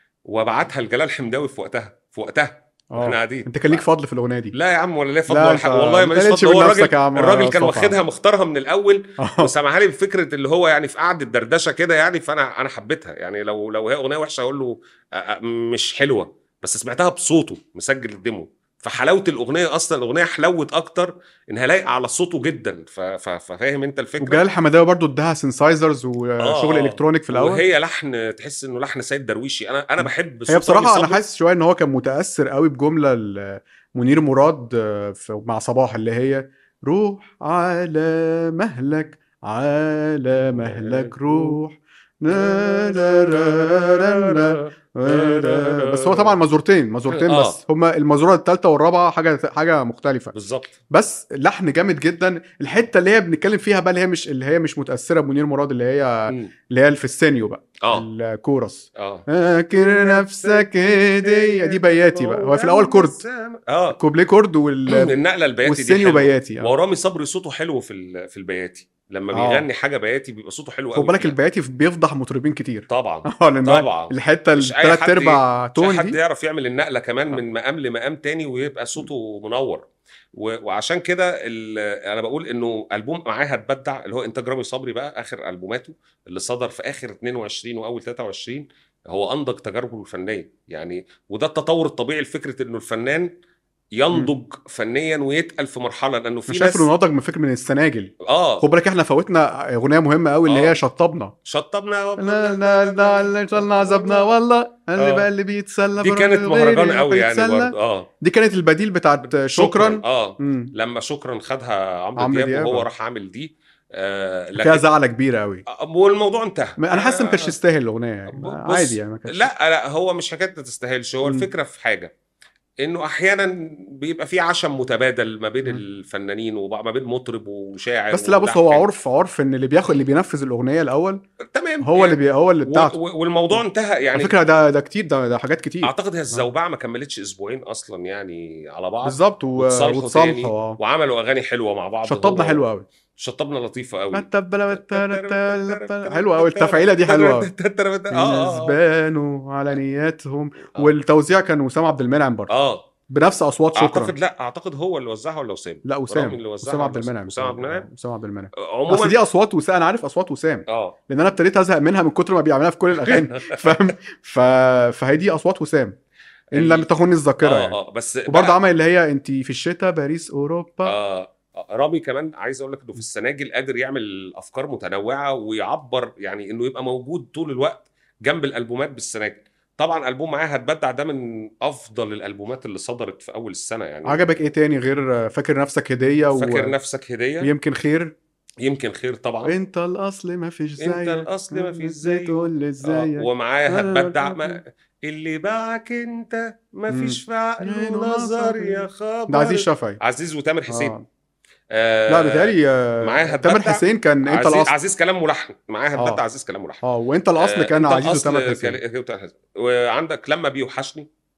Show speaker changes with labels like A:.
A: وبعتها لجلال حمداوي في وقتها في وقتها واحنا
B: اه
A: قاعدين
B: انت كان ليك فضل في الاغنيه دي
A: لا يا عم ولا ليه فضل
B: لا،
A: ولا
B: أنت
A: حاجه والله
B: ما
A: ماليش
B: تقللش
A: فضل
B: من
A: هو
B: نفسك
A: الراجل
B: يا عم
A: الراجل كان
B: مصطفى.
A: واخدها مختارها من الاول
B: آه.
A: وسامحها لي بفكره اللي هو يعني في قعده دردشه كده يعني فانا انا حبيتها يعني لو لو هي اغنيه وحشه اقول له أ- أ- مش حلوه بس سمعتها بصوته مسجل الديمو فحلاوه الاغنيه اصلا الاغنيه حلوت اكتر انها لايقه على صوته جدا ف- ف- ففاهم انت الفكره
B: وجلال حمداوي برضو اداها سينسايزرز وشغل
A: آه.
B: الكترونيك في الاول
A: وهي لحن تحس انه لحن سيد درويشي انا انا بحب صوت
B: هي
A: رامي
B: بصراحه انا
A: صبري.
B: حاسس شويه ان هو كان متاثر قوي بجمله ل- منير مراد آه، في- مع صباح اللي هي روح على مهلك على مهلك روح نا- نا- نا- نا- نا- نا- بس هو طبعا مزورتين مزورتين
A: آه.
B: بس هما المزوره الثالثه والرابعه حاجه حاجه مختلفه
A: بالظبط
B: بس لحن جامد جدا الحته اللي هي بنتكلم فيها بقى اللي هي مش اللي هي مش متاثره بمنير مراد اللي هي
A: مم.
B: اللي هي في السينيو بقى
A: اه
B: الكورس
A: اه
B: فاكر نفسك هديه دي بياتي بقى هو في الاول كرد
A: اه
B: كوبليه كرد وال...
A: النقله البياتي دي
B: والسينيو
A: حلوة.
B: بياتي آه.
A: ورامي صبري صوته حلو في ال- في البياتي لما
B: آه.
A: بيغني حاجه بياتي بيبقى صوته حلو قوي
B: خد بالك
A: فيها.
B: البياتي بيفضح مطربين كتير
A: طبعا
B: اه لان هو
A: طبعا
B: الحته
A: مش أي
B: الثلاث
A: حد
B: ارباع
A: عشان
B: تون
A: حد
B: دي
A: يعرف يعمل النقله كمان
B: آه.
A: من مقام لمقام تاني ويبقى صوته منور و- وعشان كده ال- انا بقول انه البوم معاها هتبدع اللي هو انتاج رامي صبري بقى اخر البوماته اللي صدر في اخر 22 واول 23 هو انضج تجاربه الفنيه يعني وده التطور الطبيعي لفكره انه الفنان ينضج فنيا ويتقل في مرحله لانه في
B: انا شايف
A: ناس
B: انه نضج من فكره من السناجل
A: اه
B: خد بالك احنا فوتنا اغنيه مهمه قوي اللي
A: آه.
B: هي شطبنا
A: شطبنا
B: لا لا لا اللي شلنا عذابنا والله اللي
A: آه.
B: بقى اللي بيتسلى
A: دي
B: برب
A: كانت
B: غيري
A: مهرجان قوي يعني
B: بيتسلى.
A: برضه اه
B: دي كانت البديل بتاعت شكرا
A: اه
B: مم.
A: لما شكرا خدها عمرو
B: عمرو
A: دياب,
B: دياب،
A: وهو
B: آه.
A: راح عامل دي آه
B: فيها
A: لكن
B: زعله كبيره قوي
A: آه، والموضوع انتهى
B: ما- انا حاسس ما كانش
A: آه،
B: يستاهل الاغنيه يعني
A: ب-
B: ما-
A: بص،
B: عادي يعني ما كانش
A: لا لا هو مش حكايه ما تستاهلش هو
B: مم.
A: الفكره في حاجه انه احيانا بيبقى في عشم متبادل ما بين
B: مم.
A: الفنانين وما بين مطرب وشاعر
B: بس لا بص هو
A: وملحن.
B: عرف عرف ان اللي بياخد اللي بينفذ الاغنيه الاول
A: تمام
B: هو اللي بي هو اللي
A: يعني و-
B: بتاعته
A: و- والموضوع انتهى
B: على آه.
A: يعني
B: فكره ده ده كتير ده ده حاجات كتير
A: اعتقد هي الزوبعه ما كملتش اسبوعين اصلا يعني على بعض
B: بالظبط و-
A: واتصالحوا تاني
B: واتصالحوا اه
A: وعملوا اغاني حلوه مع بعض
B: شطبنا
A: هو-
B: حلوه قوي
A: شطبنا لطيفه قوي
B: حلوه قوي التفعيله دي حلوه قوي
A: اه آه، آه.
B: بانوا على نياتهم والتوزيع كان وسام عبد المنعم برضه
A: اه
B: بنفس اصوات شكرا
A: اعتقد لا اعتقد هو اللي وزعها ولا وسام
B: لا
A: رامي
B: وسام
A: اللي وزعها
B: وسام عبد
A: ولا وسام؟
B: المنعم
A: وسام عبد المنعم؟
B: وسام عبد المنعم اصل
A: عموما
B: دي اصوات وسام انا عارف اصوات وسام
A: اه
B: لان انا ابتديت ازهق منها من كتر ما بيعملها في كل
A: آه،
B: الاغاني فاهم ف... فهي دي اصوات وسام ان
A: ال-
B: لم تخن الذاكره
A: اه
B: يعني
A: اه بس
B: وبرضه
A: بقى-
B: عمل اللي هي انت في الشتاء باريس اوروبا
A: آه آه، رامي كمان عايز اقول لك انه في السناجل قادر يعمل افكار متنوعه ويعبر يعني انه يبقى موجود طول الوقت جنب الالبومات بالسناجل طبعا البوم معاها هتبدع ده من افضل الالبومات اللي صدرت في اول السنه يعني
B: عجبك ايه تاني غير فاكر نفسك هديه و...
A: فاكر نفسك هديه
B: ويمكن خير
A: يمكن خير طبعا
B: انت الاصل ما فيش زيك
A: انت الأصل ما فيش
B: ازاي
A: زيك.
B: تقول لي
A: آه،
B: ازيك
A: ومعاها
B: لا، لا، لا،
A: هتبدع
B: لا،
A: ما اللي باعك انت ما
B: مم.
A: فيش في عقله
B: عينه
A: نظر
B: نظر
A: يا
B: ده عزيز
A: خبر
B: شفعي
A: عزيز وتامر حسين
B: آه.
A: آه
B: لا بتهيألي
A: معاه
B: تامر
A: هتبدع
B: حسين كان انت
A: عزيز,
B: الاصل
A: عزيز كلام ملحن معاه
B: آه.
A: هتبدع عزيز كلام ملحن
B: اه وانت الاصل
A: آه،
B: كان
A: أنت
B: عزيز
A: الأصل
B: وتامر حسين
A: كان- تامر حسين وعندك لما بيوحشني